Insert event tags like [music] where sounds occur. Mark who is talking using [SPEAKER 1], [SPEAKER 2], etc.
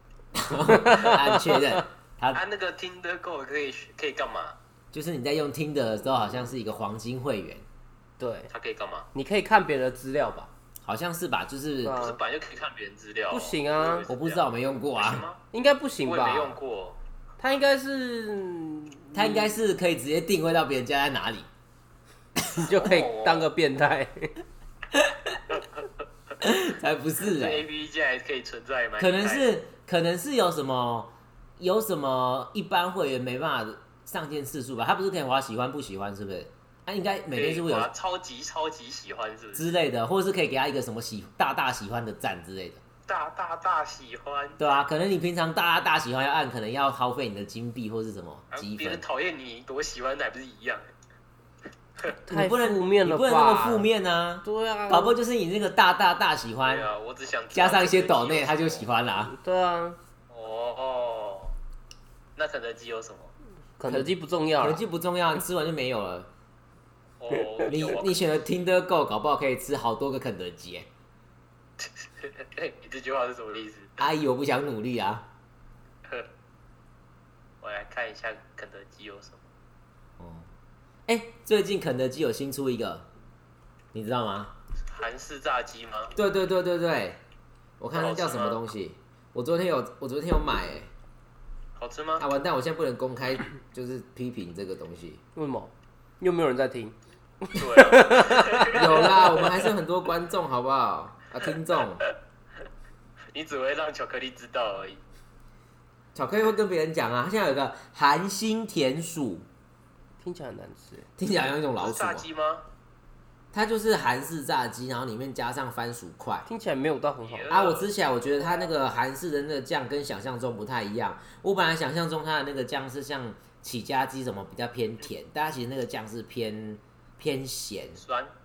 [SPEAKER 1] 按确认。他
[SPEAKER 2] 啊，那个听得够可以可以干嘛？
[SPEAKER 1] 就是你在用听的时候，好像是一个黄金会员，
[SPEAKER 3] 对，
[SPEAKER 2] 它可以干嘛？
[SPEAKER 1] 啊
[SPEAKER 3] 你可以看别人的资料吧？
[SPEAKER 1] 好像是吧？就是
[SPEAKER 3] 对啊
[SPEAKER 2] 不是本来就可以看别人资料哦、
[SPEAKER 3] 不行啊
[SPEAKER 2] 以为是这样
[SPEAKER 1] 我不知道，我没用过
[SPEAKER 2] 行
[SPEAKER 1] 啊。
[SPEAKER 2] 吗？
[SPEAKER 3] 应该不行
[SPEAKER 2] 我也没用
[SPEAKER 3] 吧？
[SPEAKER 2] 过，
[SPEAKER 3] 他应该是嗯
[SPEAKER 1] 他应该是可以直接定位到别人家在哪里。
[SPEAKER 3] 你就可以当个变态。
[SPEAKER 1] 哦才不是
[SPEAKER 2] 这
[SPEAKER 1] 哎、
[SPEAKER 2] A P P 竟然可以存在吗？
[SPEAKER 1] 可能是可能是有什么有什么一般会员没办法上线次数吧？他不是可以划喜欢不喜欢是不是？他、应该每
[SPEAKER 2] 可
[SPEAKER 1] 天
[SPEAKER 2] 以
[SPEAKER 1] 是会有
[SPEAKER 2] 哇超级超级喜欢，是不是？
[SPEAKER 1] 之类的，或者是可以给他一个什么喜大大喜欢的赞之类的，
[SPEAKER 2] 大大大喜欢，
[SPEAKER 1] 对啊，可能你平常大大大喜欢要按，可能要耗费你的金币或是什么
[SPEAKER 2] 然后
[SPEAKER 1] 积
[SPEAKER 2] 啊别
[SPEAKER 1] 分
[SPEAKER 2] 人，讨厌你多喜欢，那还不是一样？
[SPEAKER 1] 你
[SPEAKER 3] 太
[SPEAKER 1] 不能
[SPEAKER 3] 负面了吧？
[SPEAKER 1] 你不能那么负。面啊！
[SPEAKER 3] 对啊，
[SPEAKER 1] 宝宝就是你那个大大大喜
[SPEAKER 2] 对
[SPEAKER 1] 欢，
[SPEAKER 2] 啊，我只想知道
[SPEAKER 1] 加上一些
[SPEAKER 2] 肯德
[SPEAKER 1] 抖
[SPEAKER 2] 基有
[SPEAKER 1] 内，他就
[SPEAKER 2] 什
[SPEAKER 1] 喜
[SPEAKER 2] 么。
[SPEAKER 1] 欢啦。
[SPEAKER 3] 对啊，
[SPEAKER 2] 哦哦，那肯德基有什么？
[SPEAKER 3] 肯德基不重要
[SPEAKER 1] 可
[SPEAKER 3] 啦
[SPEAKER 1] 能，就不重要，你吃完就没有了。
[SPEAKER 2] 哦，
[SPEAKER 1] [laughs] 你
[SPEAKER 2] 有啊 [laughs]
[SPEAKER 1] 你选的听得够，搞不好可以吃好多个肯德基耶。
[SPEAKER 2] 哎你这句话是什么意思？
[SPEAKER 1] 阿姨，我不想努力啊。
[SPEAKER 2] 我来看一下肯德基有什么。
[SPEAKER 1] 哦，哎，最近肯德基有新出一个，你知道吗？
[SPEAKER 2] 韩式炸鸡吗？
[SPEAKER 1] 对对对对对，我看它叫什么
[SPEAKER 2] 好吃吗
[SPEAKER 1] 东西。我昨天有，我昨天有买哎、
[SPEAKER 2] 好吃吗？
[SPEAKER 1] 啊，完蛋！我现在不能公开就是批评这个东西。
[SPEAKER 3] 为什么？又没有人在听，
[SPEAKER 2] 对啊，
[SPEAKER 1] 有 [laughs] 啦，我们还是有很多观众，好不好？啊，听众，
[SPEAKER 2] 你只会让巧克力知道而已。
[SPEAKER 1] 巧克力会跟别人讲啊。它现在有个韩星田鼠，
[SPEAKER 3] 听起来很难吃欸耶。
[SPEAKER 1] 听起来像一种老
[SPEAKER 2] 是
[SPEAKER 1] 鼠、
[SPEAKER 2] 炸
[SPEAKER 1] 啊，
[SPEAKER 2] 鸡吗？
[SPEAKER 1] 它就是韩式炸鸡，然后里面加上番薯块。
[SPEAKER 3] 听起来没有到很好。
[SPEAKER 1] 啊，我吃起来我觉得它那个韩式的那个酱跟想象中不太一样。我本来想象中它的那个酱是像起家鸡什么比较偏甜，但它其实那个酱是偏偏咸，
[SPEAKER 2] 酸